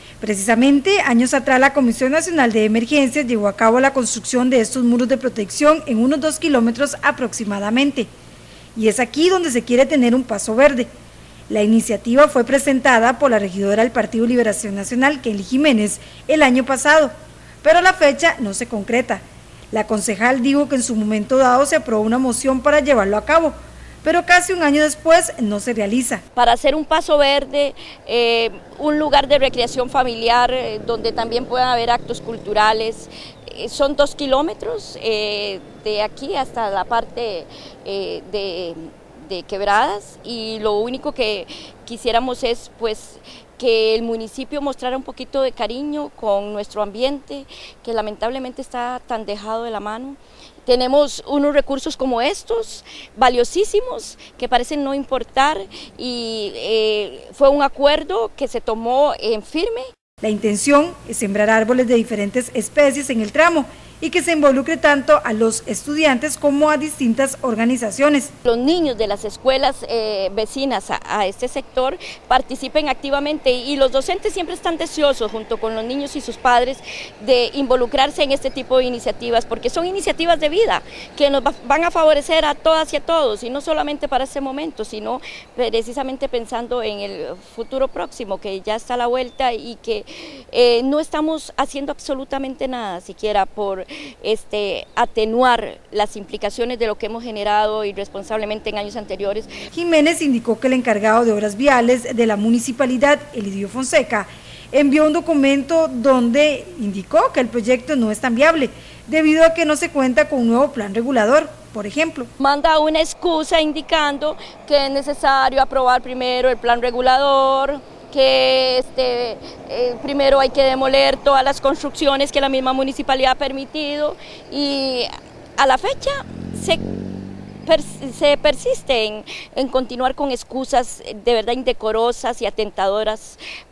Precisamente, años atrás la Comisión Nacional de Emergencias llevó a cabo la construcción de estos muros de protección en unos dos kilómetros aproximadamente. Y es aquí donde se quiere tener un paso verde. La iniciativa fue presentada por la regidora del Partido Liberación Nacional, Kelly Jiménez, el año pasado, pero la fecha no se concreta. La concejal dijo que en su momento dado se aprobó una moción para llevarlo a cabo, pero casi un año después no se realiza. Para hacer un paso verde, eh, un lugar de recreación familiar eh, donde también puedan haber actos culturales, eh, son dos kilómetros de aquí hasta la parte de, de quebradas y lo único que quisiéramos es pues que el municipio mostrara un poquito de cariño con nuestro ambiente, que lamentablemente está tan dejado de la mano. Tenemos unos recursos como estos, valiosísimos, que parecen no importar y eh, fue un acuerdo que se tomó en firme. La intención es sembrar árboles de diferentes especies en el tramo y que se involucre tanto a los estudiantes como a distintas organizaciones. Los niños de las escuelas eh, vecinas a, este sector participen activamente y los docentes siempre están deseosos junto con los niños y sus padres de involucrarse en este tipo de iniciativas porque son iniciativas de vida que nos van a favorecer a todas y a todos y no solamente para este momento sino precisamente pensando en el futuro próximo que ya está a la vuelta y que eh, no estamos haciendo absolutamente nada siquiera por este, atenuar las implicaciones de lo que hemos generado irresponsablemente en años anteriores. Jiménez indicó que el encargado de obras viales de la municipalidad, Elidio Fonseca, envió un documento donde indicó que el proyecto no es tan viable, debido a que no se cuenta con un nuevo plan regulador, por ejemplo. Manda una excusa indicando que es necesario aprobar primero el plan regulador, que este, eh, primero hay que demoler todas las construcciones que la misma municipalidad ha permitido y a la fecha se, persiste en, en continuar con excusas de verdad indecorosas y atentadoras